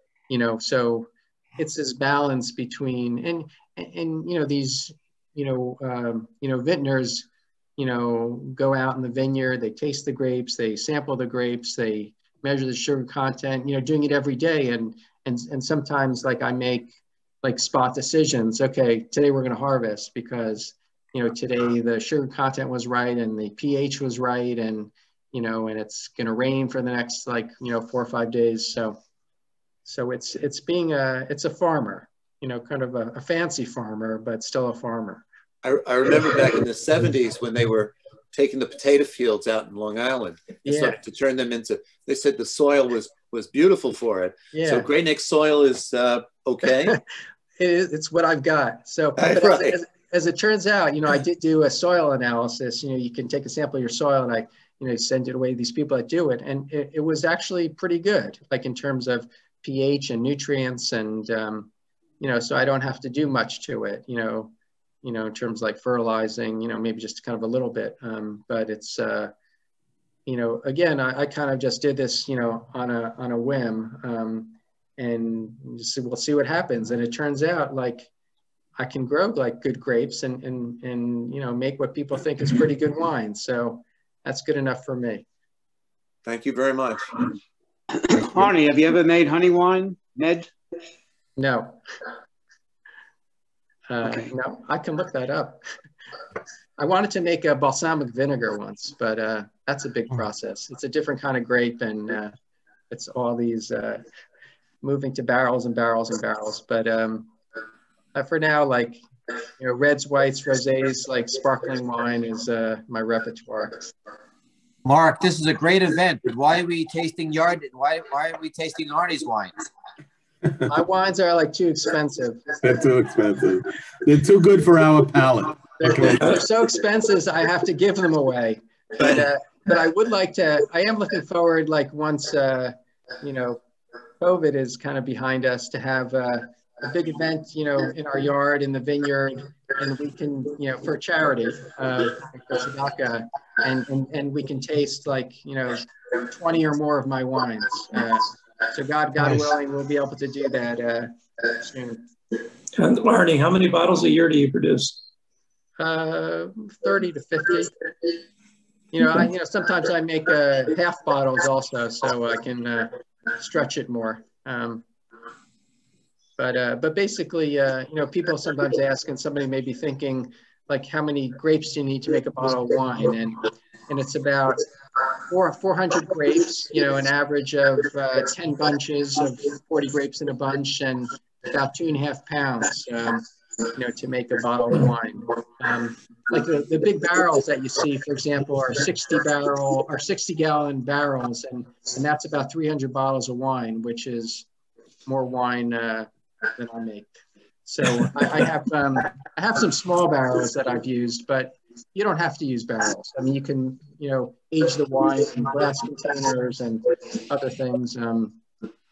you know, so it's this balance between and and you know these you know um, you know vintners you know go out in the vineyard they taste the grapes they sample the grapes they measure the sugar content you know doing it every day. And and and sometimes like I make like spot decisions. Okay, today we're going to harvest because you know today the sugar content was right and the pH was right and you know and it's going to rain for the next like you know four or five days. So so it's it's being a it's a farmer, you know, kind of a, a fancy farmer, but still a farmer. I, I remember back in the 70s when they were taking the potato fields out in Long Island Yeah. to turn them into. They said the soil was was beautiful for it. Yeah. So Great Neck soil is uh, okay. it is, it's what I've got. So, but as, as, as it turns out, you know, I did do a soil analysis. You know, you can take a sample of your soil and I, you know, send it away to these people that do it. And it, it was actually pretty good, like in terms of pH and nutrients. And, um, you know, so I don't have to do much to it, you know, you know, in terms of like fertilizing, you know, maybe just kind of a little bit. Um, but it's, uh, you know, again, I, I kind of just did this, you know, on a, on a whim. Um, and just, we'll see what happens. And it turns out like I can grow like good grapes and, and, and, you know, make what people think is pretty good wine. So that's good enough for me. Thank you very much. Arnie, have you ever made honey wine, Ned? No. Uh, Okay. No, I can look that up. I wanted to make a balsamic vinegar once, but uh, that's a big Hmm. process. It's a different kind of grape, and uh, it's all these uh, moving to barrels and barrels and barrels. But um, uh, for now, like you know, reds, whites, rosés, like sparkling wine is uh, my repertoire. Mark, this is a great event, but why are we tasting yard? Why why are we tasting Arnie's wine? My wines are like too expensive. They're too expensive. They're too good for our palate. They're, Okay. they're so expensive, I have to give them away. But uh, but I would like to. I am looking forward, like once uh, you know, COVID is kind of behind us, to have uh, a big event, you know, in our yard in the vineyard, and we can, you know, for charity, uh, and, and and we can taste like you know, 20 or more of my wines. Uh, so God, God Nice. willing, we'll be able to do that uh, soon. And Arnie, how many bottles a year do you produce? Uh, 30 to 50. You know, I, you know, sometimes I make uh, half bottles also, so I can uh, stretch it more. Um, but uh, but basically, uh, you know, people sometimes ask, and somebody may be thinking, like, how many grapes do you need to make a bottle of wine? And and it's about four 400 grapes. You know, an average of uh, 10 bunches of 40 grapes in a bunch, and about two and a half pounds. Um, you know, to make a bottle of wine. Um, like the, the big barrels that you see, for example, are 60 barrel or 60 gallon barrels, and, and that's about 300 bottles of wine, which is more wine uh, than I make. So I, I have um, I have some small barrels that I've used, but you don't have to use barrels. I mean, you can you know age the wine in glass containers and other things. Um,